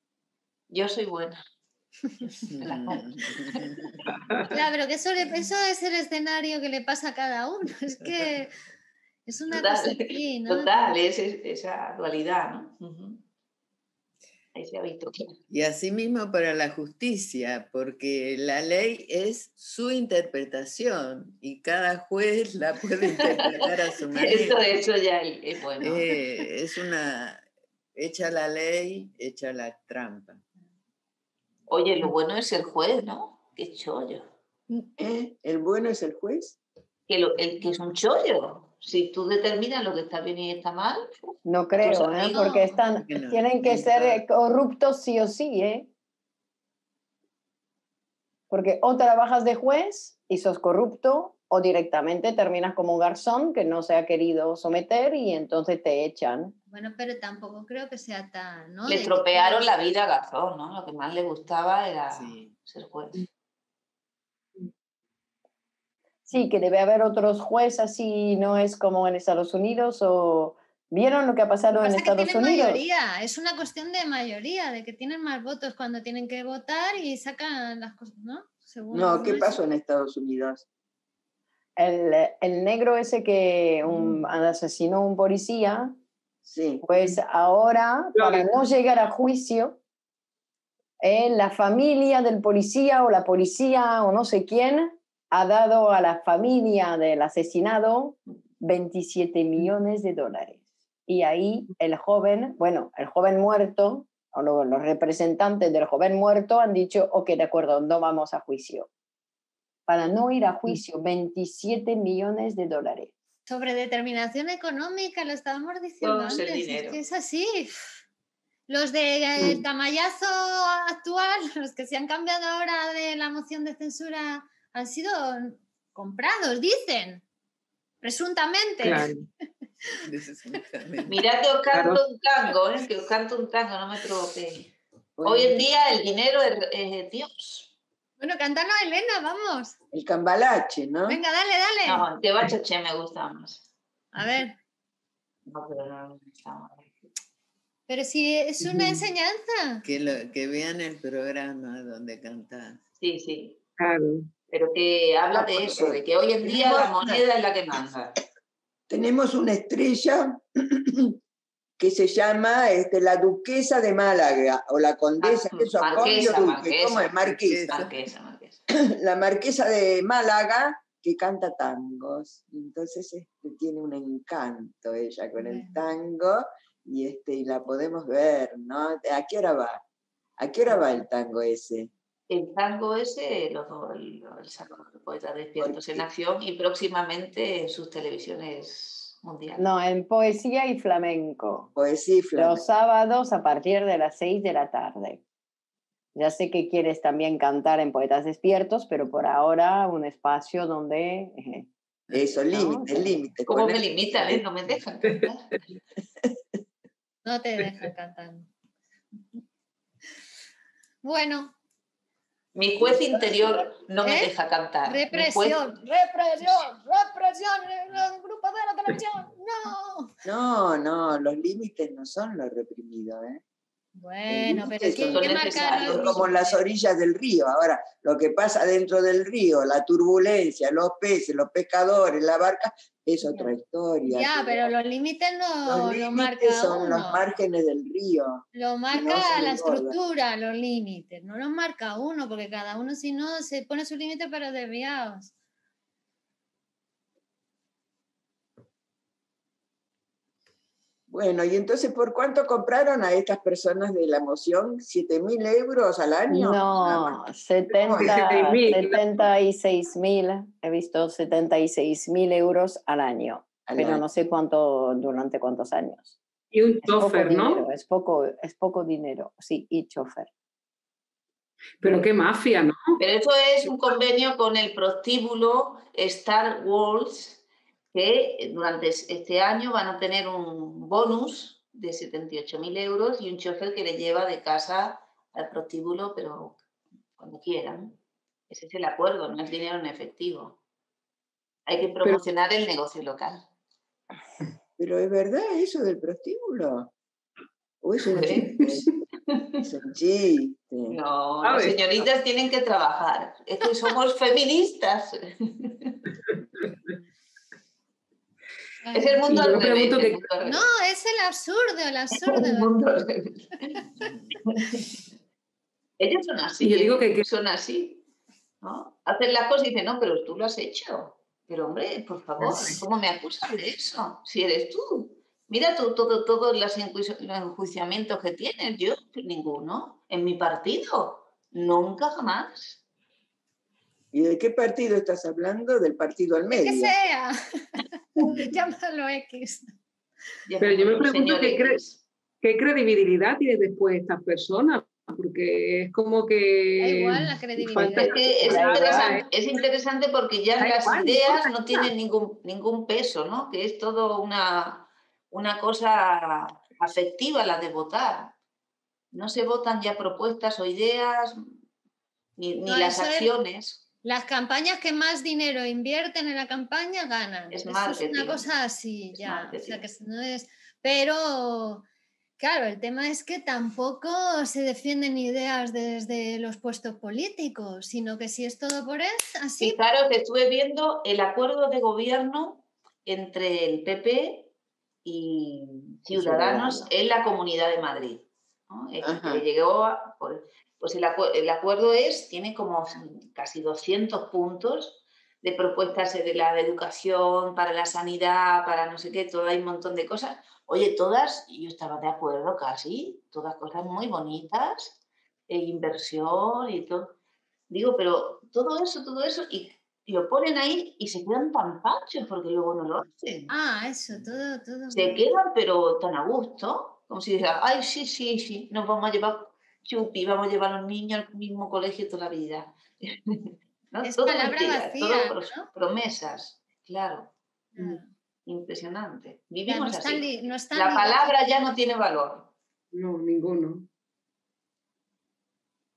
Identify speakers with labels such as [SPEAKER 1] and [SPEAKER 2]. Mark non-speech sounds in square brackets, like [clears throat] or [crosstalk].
[SPEAKER 1] Yo soy buena. [laughs]
[SPEAKER 2] claro, pero que eso, eso, es el escenario que le pasa a cada uno. [laughs] Es que es una cosa así, ¿no?
[SPEAKER 1] Total, es, esa dualidad, ¿no? Ahí se ha visto
[SPEAKER 3] Y asimismo para la justicia, porque la ley es su interpretación y cada juez la puede interpretar a su [laughs] manera.
[SPEAKER 1] Eso, eso ya es bueno.
[SPEAKER 3] Eh, es una Echa la ley, echa la trampa.
[SPEAKER 1] Oye, lo bueno es el juez, ¿no? Qué chollo.
[SPEAKER 4] ¿Eh? ¿El bueno es el juez?
[SPEAKER 1] Que el que es un chollo. Si tú determinas lo que está bien y está mal.
[SPEAKER 5] No creo, ¿eh? porque están, tienen que ser eh, corruptos sí o sí, ¿eh? Porque o trabajas de juez y sos corrupto, o directamente terminas como un garzón que no se ha querido someter y entonces te echan.
[SPEAKER 2] Bueno, pero tampoco creo que sea tan...
[SPEAKER 1] Le estropearon la vida a Garzón, ¿no? Lo que más le gustaba era ser juez.
[SPEAKER 5] Sí, que debe haber otros jueces así, no es como en Estados Unidos o... ¿Vieron lo que ha pasado en Estados
[SPEAKER 2] que
[SPEAKER 5] Unidos?
[SPEAKER 2] mayoría, es una cuestión de mayoría, de que tienen más votos cuando tienen que votar y sacan las cosas, ¿no?
[SPEAKER 4] no, ¿qué pasó en Estados Unidos?
[SPEAKER 5] El, el negro ese que un, mm. asesinó a un policía, pues ahora, para no llegar a juicio, eh, la familia del policía o la policía o no sé quién ha dado a la familia del asesinado 27 millones de dólares. Y ahí el joven, bueno, el joven muerto, o los representantes del joven muerto han dicho, ok, de acuerdo, no vamos a juicio. Para no ir a juicio, 27 millones de dólares.
[SPEAKER 2] Sobre determinación económica, lo estábamos diciendo antes, es que es así. Los del de, camallazo actual, [laughs] los que se han cambiado ahora de la moción de censura, han sido comprados, dicen, presuntamente. [laughs]
[SPEAKER 1] Mira que os canto un tango, ¿eh? que os canto un tango, no me provoquéis. Hoy en día el dinero es, Dios.
[SPEAKER 2] Bueno, cantanos Elena, vamos.
[SPEAKER 4] El cambalache, ¿no?
[SPEAKER 2] Venga, dale, dale.
[SPEAKER 1] No, el bachache me gusta más.
[SPEAKER 2] A ver. No, pero no Pero si es una enseñanza.
[SPEAKER 3] Que, que vean el programa donde cantas.
[SPEAKER 1] Sí, sí. Claro. Pero que habla de eso, de que hoy en día la moneda es la que manda
[SPEAKER 4] tenemos una estrella [clears throat] que se llama este, la duquesa de Málaga o la condesa,
[SPEAKER 1] ah, es marquesa, ¿cómo es?
[SPEAKER 4] Marquesa. [clears throat] La marquesa de Málaga que canta tangos. Entonces este, tiene un encanto ella con el tango y, este, y la podemos ver, ¿no? ¿A qué hora va? ¿A qué hora va el tango ese?
[SPEAKER 1] El tango ese lo, el, el de Poetas Despiertos en Acción y próximamente en sus televisiones
[SPEAKER 5] No, en Poesía y Flamenco.
[SPEAKER 4] Poesía y Flamenco.
[SPEAKER 5] Los sábados a partir de las seis de la tarde. Ya sé que quieres también cantar en Poetas Despiertos, pero por ahora un espacio donde...
[SPEAKER 4] Eh, Eso, límite, límite.
[SPEAKER 1] ¿Cómo me limitan? Eh? No me dejan cantar. [laughs]
[SPEAKER 2] no te dejan cantar. Bueno,
[SPEAKER 1] mi juez interior no me ¿Eh? deja cantar.
[SPEAKER 2] Represión, represión, represión en el grupo de la televisión. No.
[SPEAKER 4] No, no, los límites no son los reprimidos, ¿eh?
[SPEAKER 2] Bueno, pero ¿quién, ¿qué marca
[SPEAKER 4] Como las orillas del río. Ahora, lo que pasa dentro del río, la turbulencia, los peces, los pescadores, la barca, es otra historia.
[SPEAKER 2] Ya, pero, los límites no los lo marca
[SPEAKER 4] son los márgenes del río.
[SPEAKER 2] Lo marca la estructura, los límites, no los marca uno, porque cada uno si no se pone su límite para desviados.
[SPEAKER 4] Bueno, y entonces, ¿por cuánto compraron a estas personas de la moción? ¿7 mil euros al año?
[SPEAKER 5] No, 76 mil, he visto 76 mil euros al año, pero no sé cuánto, durante cuántos años.
[SPEAKER 6] Y un chofer, ¿no?
[SPEAKER 5] es, poco, es poco dinero, sí, y chofer.
[SPEAKER 6] Pero qué mafia, ¿no?
[SPEAKER 1] Pero eso es un convenio con el prostíbulo Star Wars que durante este año van a tener un bonus de 78.000 euros y un chofer que le lleva de casa al prostíbulo, pero cuando quieran. Ese es el acuerdo, no es dinero en efectivo. Hay que promocionar el negocio local.
[SPEAKER 4] Pero es verdad eso del prostíbulo. ¿O es un chiste?
[SPEAKER 1] No, las señoritas tienen que trabajar. Es que somos feministas. [laughs] Es el mundo al revés,
[SPEAKER 2] No, es el absurdo, el [laughs] absurdo. [laughs]
[SPEAKER 1] Ellos son así. Yo digo que, son así. ¿no? Hacen las cosas y dicen, no, pero tú lo has hecho. Pero hombre, por favor, ¿cómo me acusas de eso? Si eres tú. Mira tú, todo, todos los enjuiciamientos que tienes. Yo, ninguno. En mi partido. Nunca jamás.
[SPEAKER 4] ¿Y de qué partido estás hablando? Del partido al medio.
[SPEAKER 2] Que sea. [laughs] [laughs] Llámalo X.
[SPEAKER 6] Pero yo me pregunto qué, qué credibilidad tiene después estas personas, porque es como que...
[SPEAKER 2] Da igual la credibilidad.
[SPEAKER 1] Es, interesante, porque ya las ideas no tienen ningún, ningún peso, ¿no? Que es todo una, una cosa afectiva la de votar. No se votan ya propuestas o ideas, ni, ni las acciones.
[SPEAKER 2] Las campañas que más dinero invierten en la campaña ganan.
[SPEAKER 1] Es,
[SPEAKER 2] una cosa así, ya. O sea, que no es... Pero, claro, el tema es que tampoco se defienden ideas desde los puestos políticos, sino que si es todo por eso, así.
[SPEAKER 1] Sí, claro, que estuve viendo el acuerdo de gobierno entre el PP y Ciudadanos en la Comunidad de Madrid. Que llegó pues el, acuerdo es, tiene como casi 200 puntos de propuestas de la educación, para la sanidad, para no sé qué, todo hay un montón de cosas. Oye, todas, yo estaba de acuerdo casi, todas cosas muy bonitas, e inversión y todo. Digo, pero todo eso, todo eso, y, lo ponen ahí y se quedan tan pachos porque luego no lo hacen.
[SPEAKER 2] Ah, eso, todo, todo.
[SPEAKER 1] Se quedan, pero tan a gusto, como si dijera, ay, sí, sí, sí, nos vamos a llevar chupi, vamos a llevar a los niños al mismo colegio toda la vida. [laughs]
[SPEAKER 2] Es palabra vacía,
[SPEAKER 1] promesas, claro. Mm. Impresionante. Vivimos así.
[SPEAKER 2] la
[SPEAKER 1] palabra ya no tiene valor.
[SPEAKER 6] No, ninguno.